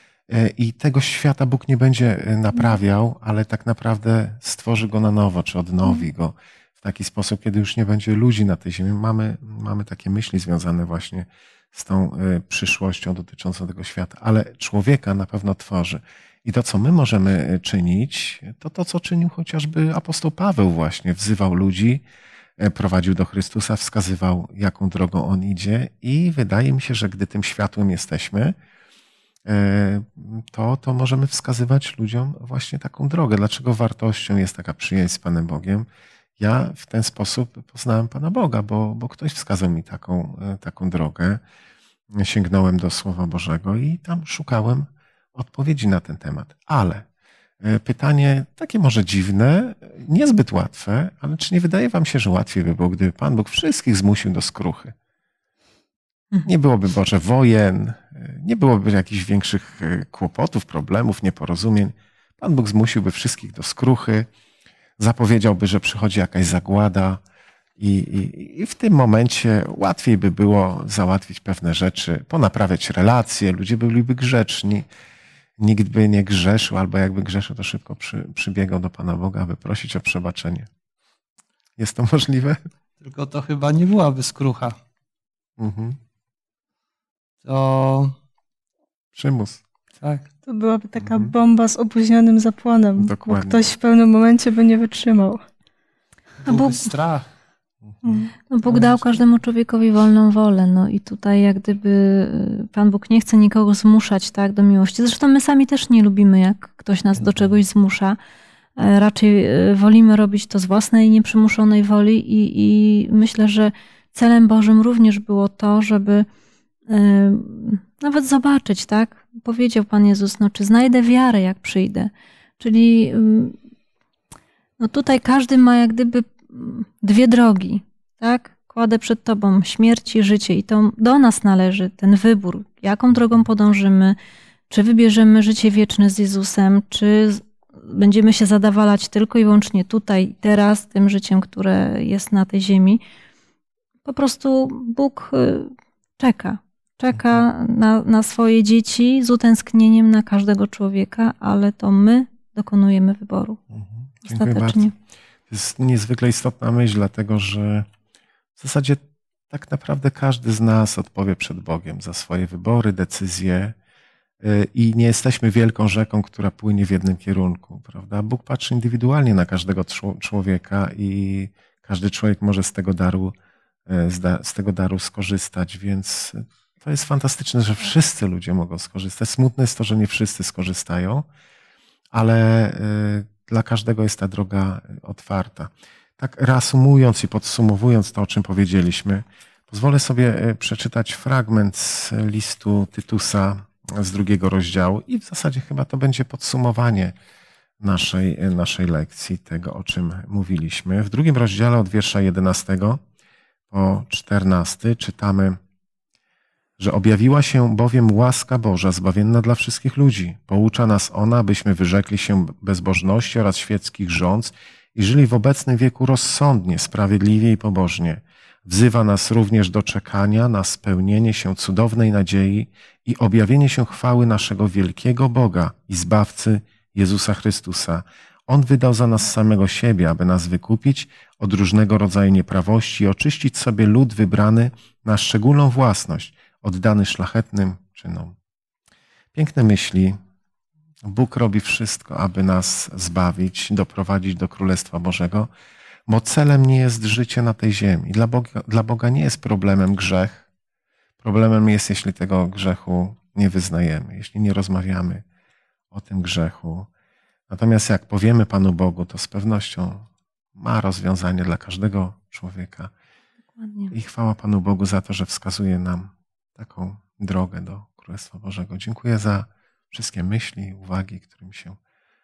Y, I tego świata Bóg nie będzie y, naprawiał, ale tak naprawdę stworzy go na nowo, czy odnowi go w taki sposób, kiedy już nie będzie ludzi na tej ziemi. Mamy, mamy takie myśli związane właśnie z tą y, przyszłością dotyczącą tego świata, ale człowieka na pewno tworzy. I to, co my możemy y, czynić, to to, co czynił chociażby apostoł Paweł właśnie. Wzywał ludzi, y, prowadził do Chrystusa, wskazywał, jaką drogą on idzie i wydaje mi się, że gdy tym światłem jesteśmy, to, to możemy wskazywać ludziom właśnie taką drogę. Dlaczego wartością jest taka przyjaźń z Panem Bogiem? Ja w ten sposób poznałem Pana Boga, bo, bo ktoś wskazał mi taką, e, taką drogę. Sięgnąłem do Słowa Bożego i tam szukałem odpowiedzi na ten temat. Ale e, pytanie takie może dziwne, niezbyt łatwe, ale czy nie wydaje Wam się, że łatwiej by było, gdyby Pan Bóg wszystkich zmusił do skruchy? Nie byłoby Boże wojen, e, nie byłoby jakichś większych kłopotów, problemów, nieporozumień. Pan Bóg zmusiłby wszystkich do skruchy, zapowiedziałby, że przychodzi jakaś zagłada i, i, i w tym momencie łatwiej by było załatwić pewne rzeczy, ponaprawiać relacje, ludzie byliby grzeczni, nikt by nie grzeszył, albo jakby grzeszył, to szybko przy, przybiegał do Pana Boga, aby prosić o przebaczenie. Jest to możliwe? Tylko to chyba nie byłaby skrucha. Mhm. To Przymus. tak. To byłaby taka Mhm. bomba z opóźnionym zapłonem, Dokładnie. bo ktoś w pewnym momencie by nie wytrzymał. A Bóg- Byłby strach. No Bóg dał każdemu człowiekowi wolną wolę, no i tutaj jak gdyby y, Pan Bóg nie chce nikogo zmuszać tak, do miłości. Zresztą my sami też nie lubimy, jak ktoś nas do czegoś zmusza. E, Raczej y, wolimy robić to z własnej nieprzymuszonej woli i, i myślę, że celem Bożym również było to, żeby nawet zobaczyć, tak? Powiedział Pan Jezus, no czy znajdę wiarę, jak przyjdę. Czyli no tutaj każdy ma jak gdyby dwie drogi, tak? Kładę przed Tobą śmierć i życie i to do nas należy ten wybór, jaką drogą podążymy, czy wybierzemy życie wieczne z Jezusem, czy będziemy się zadawalać tylko i wyłącznie tutaj, teraz, tym życiem, które jest na tej ziemi. Po prostu Bóg y, czeka. Czeka na, na swoje dzieci z utęsknieniem na każdego człowieka, ale to my dokonujemy wyboru Mhm. Dziękuję bardzo. ostatecznie. To jest niezwykle istotna myśl, dlatego że w zasadzie tak naprawdę każdy z nas odpowie przed Bogiem za swoje wybory, decyzje y, i nie jesteśmy wielką rzeką, która płynie w jednym kierunku, prawda? Bóg patrzy indywidualnie na każdego człowieka i każdy człowiek może z tego daru, y, z tego daru skorzystać, więc to jest fantastyczne, że wszyscy ludzie mogą skorzystać. Smutne jest to, że nie wszyscy skorzystają, ale y, dla każdego jest ta droga otwarta. Tak reasumując i podsumowując to, o czym powiedzieliśmy, pozwolę sobie y, przeczytać fragment z listu Tytusa z drugiego rozdziału i w zasadzie chyba to będzie podsumowanie naszej, naszej lekcji, tego o czym mówiliśmy. W drugim rozdziale od wiersza 11 po 14 czytamy że objawiła się bowiem łaska Boża zbawienna dla wszystkich ludzi. Poucza nas ona, byśmy wyrzekli się bezbożności oraz świeckich rządz i żyli w obecnym wieku rozsądnie, sprawiedliwie i pobożnie. Wzywa nas również do czekania na spełnienie się cudownej nadziei i objawienie się chwały naszego wielkiego Boga i Zbawcy Jezusa Chrystusa. On wydał za nas samego siebie, aby nas wykupić od różnego rodzaju nieprawości i oczyścić sobie lud wybrany na szczególną własność, oddany szlachetnym czynom. Piękne myśli. Bóg robi wszystko, aby nas zbawić, doprowadzić do Królestwa Bożego, bo celem nie jest życie na tej ziemi. Dla Boga, dla Boga nie jest problemem grzech. Problemem jest, jeśli tego grzechu nie wyznajemy, jeśli nie rozmawiamy o tym grzechu. Natomiast jak powiemy Panu Bogu, to z pewnością ma rozwiązanie dla każdego człowieka. Dokładnie. I chwała Panu Bogu za to, że wskazuje nam taką drogę do Królestwa Bożego. Dziękuję za wszystkie myśli, uwagi, którymi się